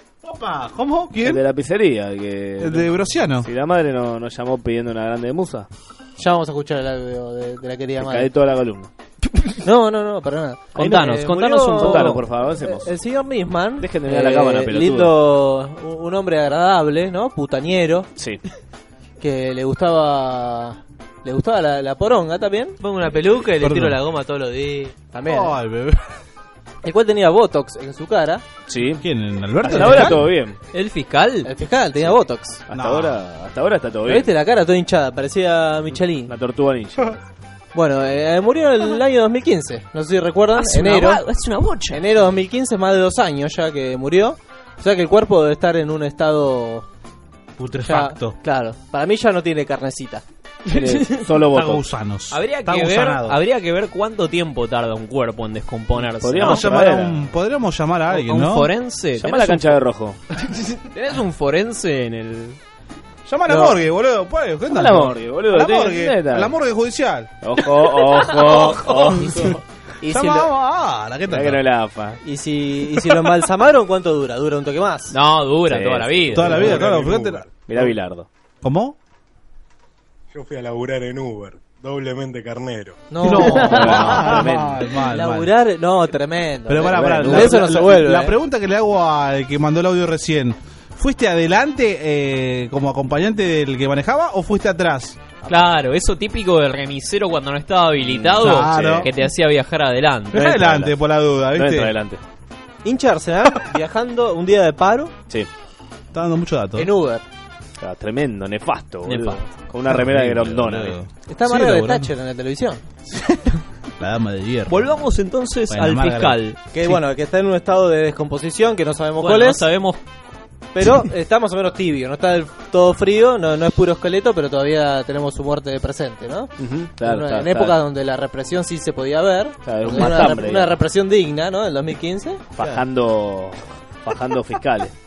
Opa, ¿cómo? ¿Quién? El de la pizzería. El, que, El de Brosiano. Si la madre no- nos llamó pidiendo una grande de musa, Ya vamos a escuchar el audio de, de la querida te madre. cae toda la columna. No, no, no, para nada. Contanos, contanos un poco. Contanos, por favor, avancemos. eh, El, el señor Nisman. de mirar la cámara, pelotudo. Lindo, un un hombre agradable, ¿no? Putañero. Sí. Que le gustaba. Le gustaba la, la poronga también. Pongo una peluca y le tiro la goma todos los días. También. Ay, bebé. El cual tenía Botox en su cara. Sí. ¿Quién? ¿Alberto? Hasta ahora todo bien. ¿El fiscal? El fiscal tenía Botox. Hasta, Ah. ahora, hasta ahora está todo ¿Lo bien. viste la cara toda hinchada? Parecía Michelin. La tortuga ninja. Bueno, eh, murió en el año 2015. No sé si recuerdan. Hace una enero. bo- es una bocha. Enero 2015, más de dos años ya que murió. O sea que el cuerpo debe estar en un estado. Putrefacto. ya- claro. Para mí ya no tiene carnecita. Solo Está botox. gusanos. este- Habría Está que, ver, gusanado. habría que ver cuánto tiempo tarda un cuerpo en descomponerse. Podríamos, ¿no? llamar a un, podríamos llamar a alguien, un ¿no? forense. Llamar Llamá a la cancha de rojo. ¿Tenés un forense en el. Llamar a la No. morgue, boludo. pues, ¿qué A tal? la morgue, boludo, A la te- ¿qué morgue. tal? A la morgue judicial. Ojo, ojo, ojo. Y si, Llama lo, a- ah, la que La que no la AFA. y, si, y si lo embalsamaron, ¿cuánto dura? ¿Dura un toque más? No, dura Sí, toda la sí. vida. Toda la vida, claro. Mirá, fíjate la- Mirá Bilardo. ¿Cómo? Yo fui a laburar en Uber, doblemente carnero. No, Laburar, no, tremendo. Pero pará, pará. De la- eso no la- se vuelve. La eh. pregunta que le hago al que mandó el audio recién. ¿Fuiste adelante eh, como acompañante del que manejaba o fuiste atrás? Claro, eso típico del remisero cuando no estaba habilitado Claro. que te hacía viajar adelante. Dejá adelante por la duda, No ¿viste? entra adelante. Hincharse, ¿eh? Viajando un día de paro Sí. Está dando mucho dato. en Uber. Está Ah, tremendo, nefasto, boludo. Nefasto. Con una remera de Horrible, Grondona. boludo. ¿viste? Está Sí, Margaret laburando. Thatcher en la televisión. La dama de hierro. Volvamos entonces Bueno, al Margaret. fiscal. Que bueno, que está en un estado de descomposición que no sabemos Bueno, cuál no es. sabemos. Pero está más o menos tibio, no está del todo frío, no, no es puro esqueleto, pero todavía tenemos su muerte presente, ¿no? claro, en una- claro, en claro. épocas donde la represión sí se podía ver, Claro, un una, matambre, una digamos. represión digna, ¿no? Del 2015, Fajando, fajando fiscales.